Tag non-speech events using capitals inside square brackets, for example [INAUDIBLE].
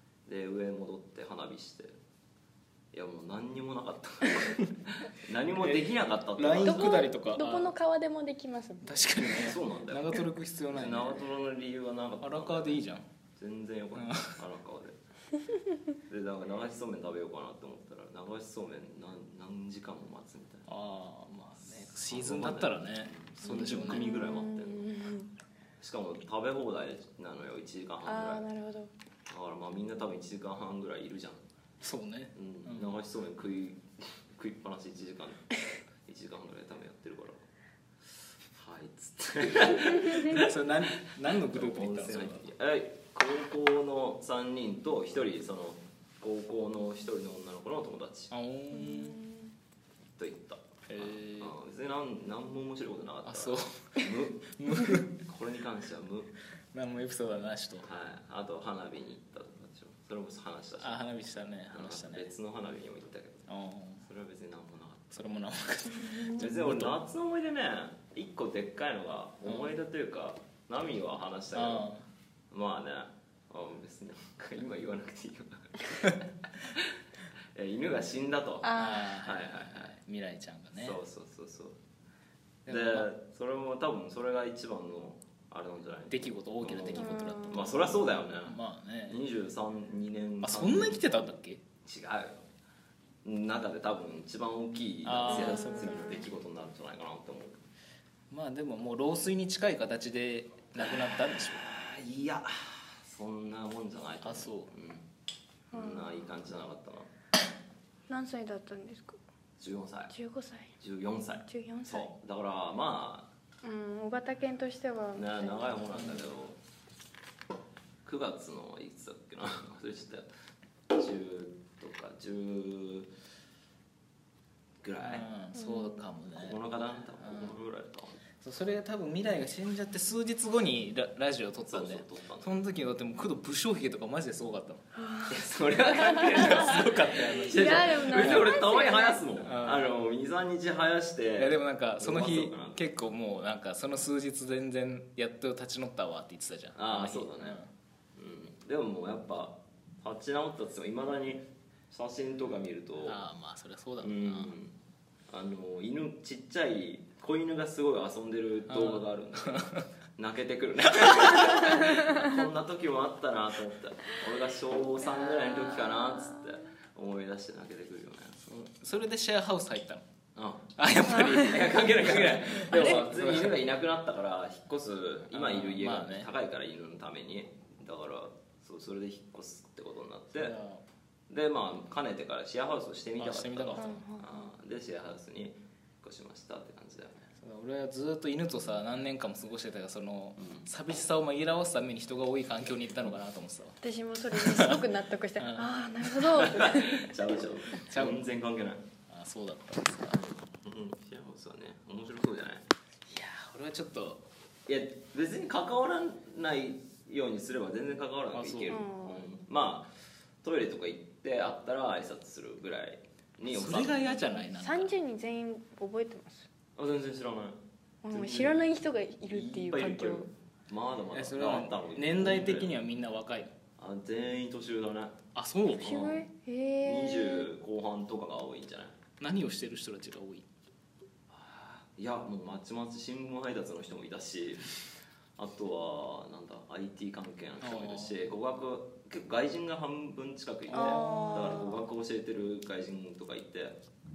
で上戻って花火していやもう何にもなかった [LAUGHS] 何もできなかったってえラインどこ下りとかどこの川でもできます確かにねそうなんだよ長トルク必要ないね長瀞の理由はなかった荒川でいいじゃん全然よかった荒川ででなんか流しそうめん食べようかなって思ったら流しそうめん何何時間も待つみたいなああまあねシーズンだったらねそうでしょうね30組ぐらい待ってうんのんしかも食べ放題なのよ1時間あ半あぐらいなるほどだからまあみんな多分1時間半ぐらいいるじゃん、そうねうん流しそうめん食い [LAUGHS] 食いっぱなし1時間1時間半ぐらい多分やってるからはいっつってそれ何何のグループに行ったのそれ温泉え高校の3人と1人その高校の1人の女の子の友達あおーと行ったへえあ別になん何も面白いことなかったあそう無無これに関しては無はい何もエピソードはなしとあと花火に行ったとかでしょそれも話したしあ花火したね話したね別の花火にも行ったけどあーそれは別に何もなかっそれもなた別に俺夏の思い出ね一個でっかいのがうん思い出というか、ナミは話したけどあまあねあ別になんか今言わなくてい [LAUGHS] いよえ犬が死んだとああはいはいはいはいはい未来ちゃんがねそうそうそうそうででもまあそれも多分それが一番のあれなんじゃない出来事大きな出来事だったうんまあそりゃそうだよねまあね232年間あそんな生きてたんだっけ違うよ中で多分一番大きいあ夏ー休みの出来事になるんじゃないかなって思うまあでももう老衰に近い形で亡くなったんでしょあいやそんなもんじゃないと思、あそううん、そんないい感じじゃなかったな何歳だったんですか14歳15歳14歳14歳そうだからまうん小型犬としてはあ、ね、長い方なんだけど9月のいつだっけな忘れちゃったよ10とか10ぐらいうんそうかもね9日だった9日ぐらいだったそうそれが多分未来が死んじゃって数日後にララジオ撮ったんでそうそう撮ったんだその時だってもう工藤武将髭とかマジですごかったも [LAUGHS] んいやそれは関係ないすごかったよあの人いやでもなりますよね俺たまに生やすもん、んあの23日生やしていやでもなんかそのどう日なったのかな結構もうなんかその数日全然やっと立ち直ったわって言ってたじゃんあーの日そうだねうんでももうやっぱ立ち直ったっつってもいまだに写真とか見るとうんああまあそりゃそうだうろうな、んあの犬ちっちゃい子犬がすごい遊んでる動画があるんだけど泣けてくるねこんな時もあったなと思って俺が小3ぐらいの時かなっつって思い出して泣けてくるよねそれでシェアハウス入ったのあ [LAUGHS] あやっぱりいや関係ない関係ないでも普通に犬がいなくなったから引っ越す今いる家あーがまあね高いから犬のためにだからそうそれで引っ越すってことになってででまあかねてからシェアハウスをしてみたかあっしたてみたかったのあーでシェアハウスに引っ越しましたって感じだよねそう俺はずっと犬とさ何年間も過ごしてたからその寂しさを紛らわすために人が多い環境に行ったのかなと思ってたわ私もそれにすごく納得してうんああなるほどってちゃうちゃうちゃう全然関係ない、あそうだったんですかいうん、シェアハウスはね面白そうじゃないやー俺はちょっといや別に関わらないようにすれば全然関わらなくていけるあそううんまあトイレとか行って会ったら挨拶するぐらいにそれが嫌じゃないなんか30人全員覚えてますあ全然知らないもう知らない人がいるっていっう環境ぱいいるいっぱいいるまだまえだそれはあったの年代的にはみんな若いのあ全員年上だねあそう年上へえ20後半とかが多いんじゃない何をしてる人たちが多いいやもうまちまち新聞配達の人もいたしあとはなんだ IT 関係の人もいるし語学結構外人が半分近くいてだからあー語学教えてる外人とかいて、